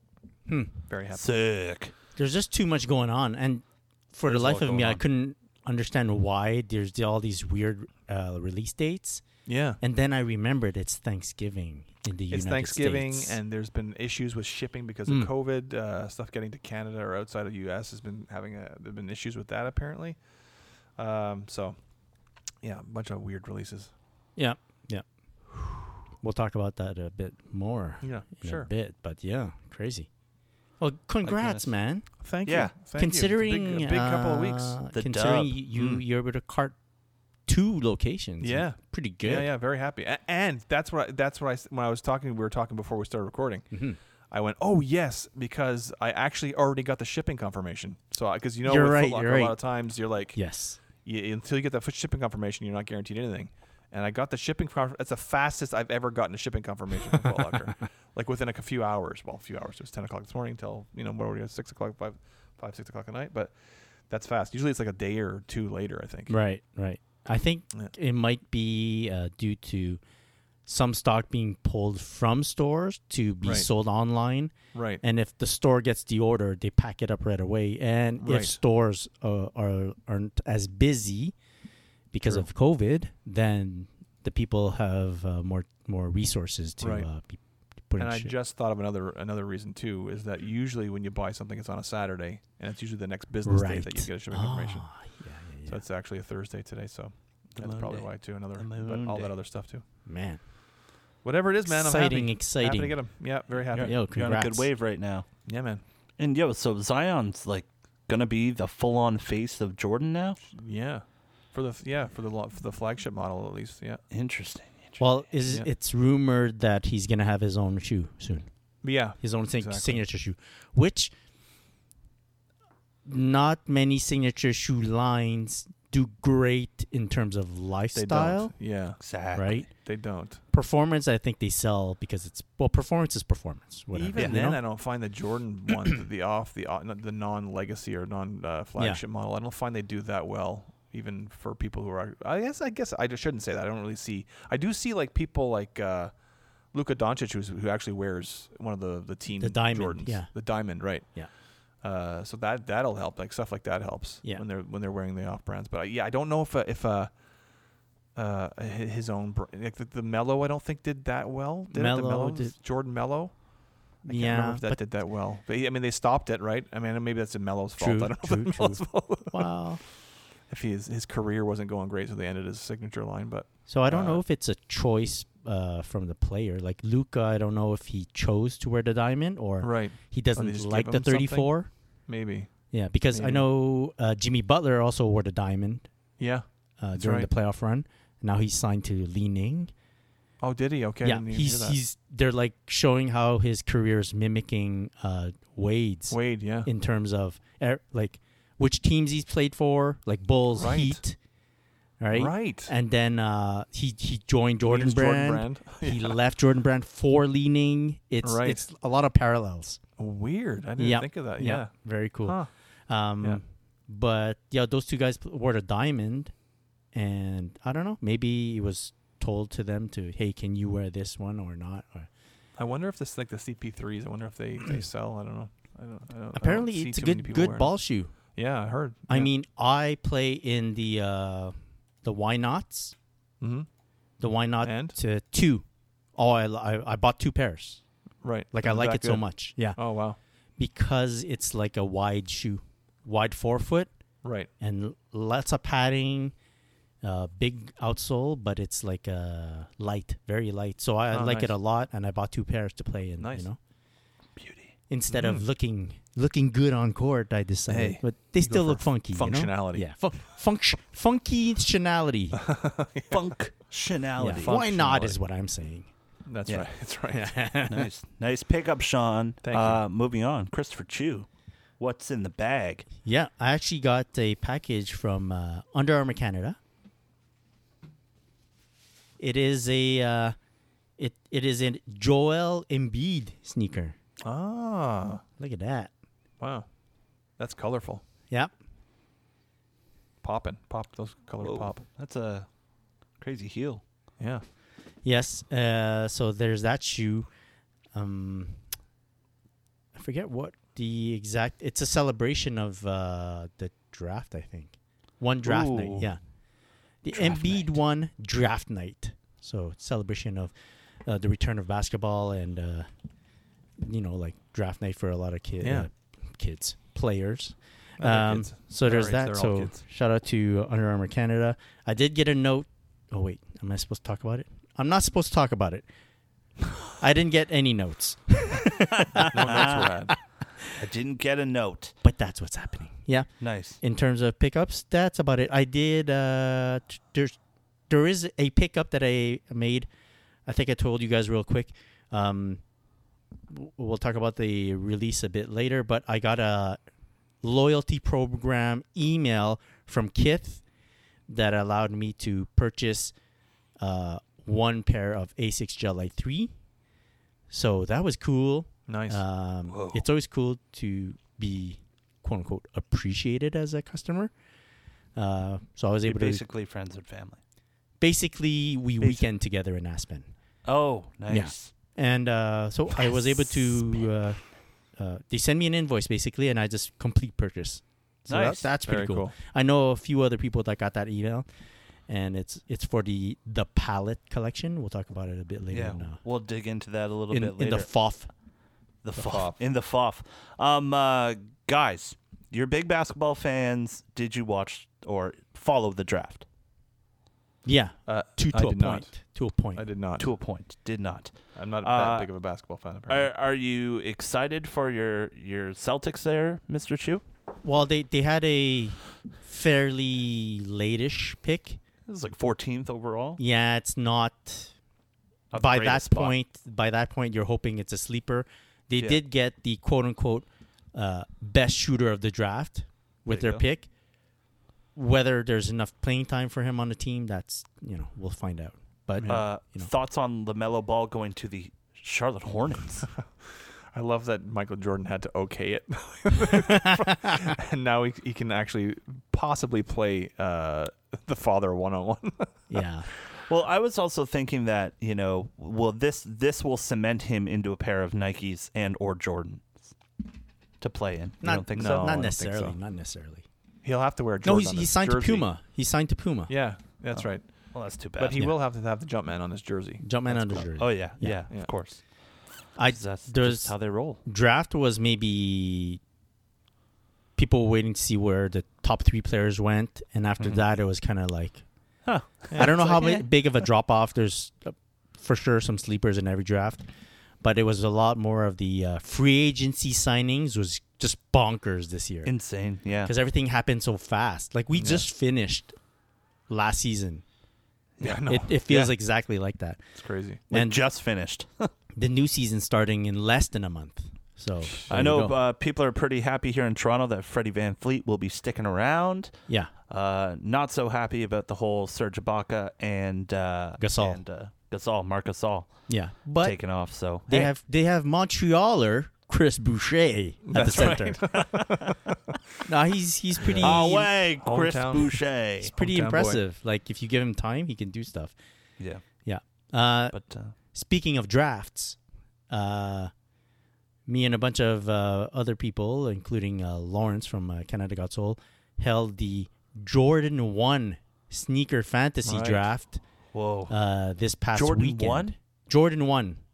Hmm. Very happy. Sick. there's just too much going on, and for There's the a life lot of me, going I on. couldn't understand why there's the- all these weird uh, release dates. Yeah. And then I remembered it's Thanksgiving in the it's United Thanksgiving, States. and there's been issues with shipping because Mm. of COVID. Uh, stuff getting to Canada or outside of U.S. has been having a, there've been issues with that apparently. Um, so, yeah, a bunch of weird releases. yeah, yeah. We'll talk about that a bit more Yeah, in a sure. bit, but yeah, crazy. Well, congrats, uh, man. Thank Yeah. you. Thank considering you. It's a big, a big couple of weeks. uh, The considering dub. you you Mm. you're able to cart two locations. Yeah. pretty good. Yeah, yeah, very happy. A- and that's what I, that's what I s- when I was talking, we were talking before we started recording. Mhm. I went, oh yes, because I actually already got the shipping confirmation. So because you know, You're with Foot right, Locker, you're a right. lot of times you're like, Yes. you, until you get that foot shipping confirmation, you're not guaranteed anything. And I got the shipping. Conf- that's the fastest I've ever gotten a shipping confirmation from Foot Locker, like within a c- few hours. Well, a few hours. It was ten o'clock this morning till you know what were we at six o'clock, five, five, six o'clock at night. But that's fast. Usually it's like a day or two later. I think. Right. Right. I think Yeah. it might be uh, due to some stock being pulled from stores to be Right. sold online, Right. and if the store gets the order, they pack it up right away. And Right. if stores uh, are aren't as busy because True. of COVID, then the people have uh, more more resources to Right. uh, be putting. and I shit. just thought of another another reason too is that usually when you buy something, it's on a Saturday, and it's usually the next business day that you Right. get a shipping confirmation. Ah, yeah, yeah, So yeah. it's actually a Thursday today. So The that's probably Monday. why too. Another, The but all Monday. that other stuff too. Man, Whatever it is, man, I'm happy. exciting, exciting. Happy to get him. Yeah, very happy. Yeah, Yo, You're on a congrats. good wave right now. man. And yo, so Zion's like gonna be the full-on face of Jordan now. Yeah, for the yeah for the lo- for the flagship model at least. Yeah, Interesting. interesting. Well, is Yeah. it's rumored that he's gonna have his own shoe soon, but yeah. his own sing- Exactly. signature shoe, which not many signature shoe lines do great in terms of They lifestyle, don't. Yeah, exactly. right? they don't. Performance, I think they sell because it's well, performance is performance. Whatever, Even you then, know? I don't find the Jordan one, the- the off, the o- not- the non-legacy or non-flagship model. I don't find they do that well, even for people who are. I guess I guess I just shouldn't say that. I don't really see. I do see like people like uh, Luka Doncic, who's, who actually wears one of the the team The diamond, Jordans, yeah. the diamond, right? Yeah. Uh, so that that'll help. Like stuff like that helps. Yeah. When they're when they're wearing the off brands, but I, yeah, I don't know if uh, if uh, uh, hi- his own br- like the, the Mellow, I don't think did that well. Did it? Mellow The Mellow did- Jordan Mellow. I can't yeah, remember if that but did that well. But, yeah, I mean, they stopped it, right? I mean, maybe that's Melo's fault. True, I don't know if true, that's Melo's fault. wow. if his his career wasn't going great, so they ended his signature line. But So I don't Uh, know if it's a choice uh, from the player. Like Luca, I don't know if he chose to wear the diamond or right, Oh, he they doesn't just like give the him something? 34. maybe, Yeah, because I Maybe. know uh, Jimmy Butler also wore the diamond yeah. uh, That's during right. the playoff run. Now he's signed to Li Ning. Oh, did he? Okay, I yeah, didn't even hear he's that. he's they're like showing how his career is mimicking uh, Wade's Wade. Yeah, in terms of er, like which teams he's played for, like Bulls, Right. Heat, right? right. And then uh, he he joined He Jordan is Brand. He left Jordan Brand for Li Ning. It's Right. it's a lot of parallels. Weird. I didn't Yep, think of that. Yeah, Yeah. very cool. Huh. Um, Yeah. But yeah, those two guys pl- wore the diamond, and I don't know. Maybe it was told to them to, hey, can you wear this one or not? Or I wonder if this like the CP3s. I wonder if they, they sell. I don't know. I don't. I don't I don't apparently, see it's a too many good people good wearing it. ball shoe. Yeah, I heard. I mean, I play in the uh, the why nots, hmm the why not And? to two. Oh, I, li- I I bought two pairs. right. Like Is I like that it so good? much. Yeah, Oh wow. because it's like a wide shoe. wide forefoot Right. and l- lots of padding, uh, big outsole, but it's like uh, light, very light. So I Oh, like it nice. a lot, and I bought two pairs to play in. Nice. Mm. You know, Beauty. instead of looking looking good on court, I decided, Hey, but they you go still for look funky. you know? functionality. Yeah, fu- function functionality. Functionality. Yeah. Why not Functionality. is what I'm saying. That's Yeah. right. That's right. nice, nice pickup, Sean. Thank you. uh, Moving on, Christopher Chu. What's in the bag? Yeah, I actually got a package from uh, Under Armour Canada. It is a uh, it it is a Joel Embiid sneaker. Ah. Look at that. Wow. That's colorful. Yep. Popping. Pop. Those colors Whoa, pop. That's a crazy heel. Yeah. Yes. Uh, so there's that shoe. Um, I forget what the exact. It's a celebration of uh, the draft, I think. One draft Ooh. night. Yeah. The Draft Embiid night. one draft night. So celebration of uh, the return of basketball and uh, you know like draft night for a lot of kids, Yeah. uh, kids players. I like Um, kids. so there's Our age, that. they're all So kids. shout out to Under Armour Canada. I did get a note. Oh wait, am I supposed to talk about it? I'm not supposed to talk about it. I didn't get any notes, No notes were had. I didn't get a note. but that's what's happening. Yeah. Nice. In terms of pickups, that's about it. I did. Uh, t- there's there is a pickup that I made. I think I told you guys real quick. Um, w- we'll talk about the release a bit later, but I got a loyalty program email from Kith that allowed me to purchase uh, one pair of Asics Gel Light 3. So that was cool. Nice. Um, Whoa. it's always cool to be "quote unquote" appreciated as a customer. Uh, so I was You're able to basically friends and family. basically we basic- weekend together in Aspen, Oh, nice. and uh, so I was able to. Uh, uh, they send me an invoice basically, and I just complete purchase. So that- Nice. that's pretty Very cool. I know a few other people that got that email, and it's it's for the the palette collection. We'll talk about it a bit later. Yeah, in, uh, we'll dig into that a little in, bit in later. the FOF. the The foff. foff. In the foff. Um, uh, guys, you're big basketball fans. Did you watch or follow the draft? Yeah, Uh, to, I to a did point. not. To a point. I did not. To a point, did not. I'm not Uh, that big of a basketball fan. Apparently. Are Are you excited for your your Celtics there, Mister Chu? Well, they they had a fairly late-ish pick. This is like 14th overall. Yeah, it's not Not the by that greatest spot. point. By that point, you're hoping it's a sleeper. They Yeah. did get the quote-unquote uh, best shooter of the draft with There you their go. pick. Whether there's enough playing time for him on the team, that's you know we'll find out. But Uh, you know. Thoughts on Lamelo Ball going to the Charlotte Hornets? I love that Michael Jordan had to okay it, and now he, he can actually possibly play uh, the father one on one. yeah, Uh, well, I was also thinking that you know, well, this this will cement him into a pair of Nikes and or Jordans to play in. You not don't think no, so? I don't not think necessarily, so. not necessarily. He'll have to wear. a Jordan no, he's, on he his signed jersey. to Puma. He signed to Puma. Yeah, that's right. Uh, Well, that's too bad. But he Yeah. will have to have the Jumpman on his jersey. Jumpman That's on the cool. jersey. oh yeah, Yeah. yeah, Yeah. of course. I That's there's just how they roll. draft was maybe people waiting to see where the top three players went, and after Mm-hmm. that, it was kind of like Huh. I don't know it's how like, bi- eh. big of a drop off. There's uh, for sure some sleepers in every draft, but it was a lot more of the uh, free agency signings was just bonkers this year Insane. Yeah. because everything happened so fast. Like we Yeah. just finished last season. Yeah, no, It, it feels Yeah. exactly like that. it's crazy. Like, and just finished. the new season starting in less than a month. So there I you know go. uh, people are pretty happy here in Toronto that Freddie Van Fleet will be sticking around. yeah. Uh, not so happy about the whole Serge Ibaka and uh, Gasol. and uh, Gasol, Marc Gasol Yeah, but taking off. So they hey, have they have Montrealer Chris Boucher at That's the center. no, he's he's pretty away Chris Hometown. Boucher. he's pretty hometown boy. impressive. Like if you give him time, he can do stuff. yeah, Yeah. Uh, but uh, speaking of drafts, uh, me and a bunch of uh, other people, including uh, Lawrence from uh, Canada Got Soul, held the Jordan One sneaker fantasy Right. draft whoa, uh, this past Jordan weekend. 1? Jordan One,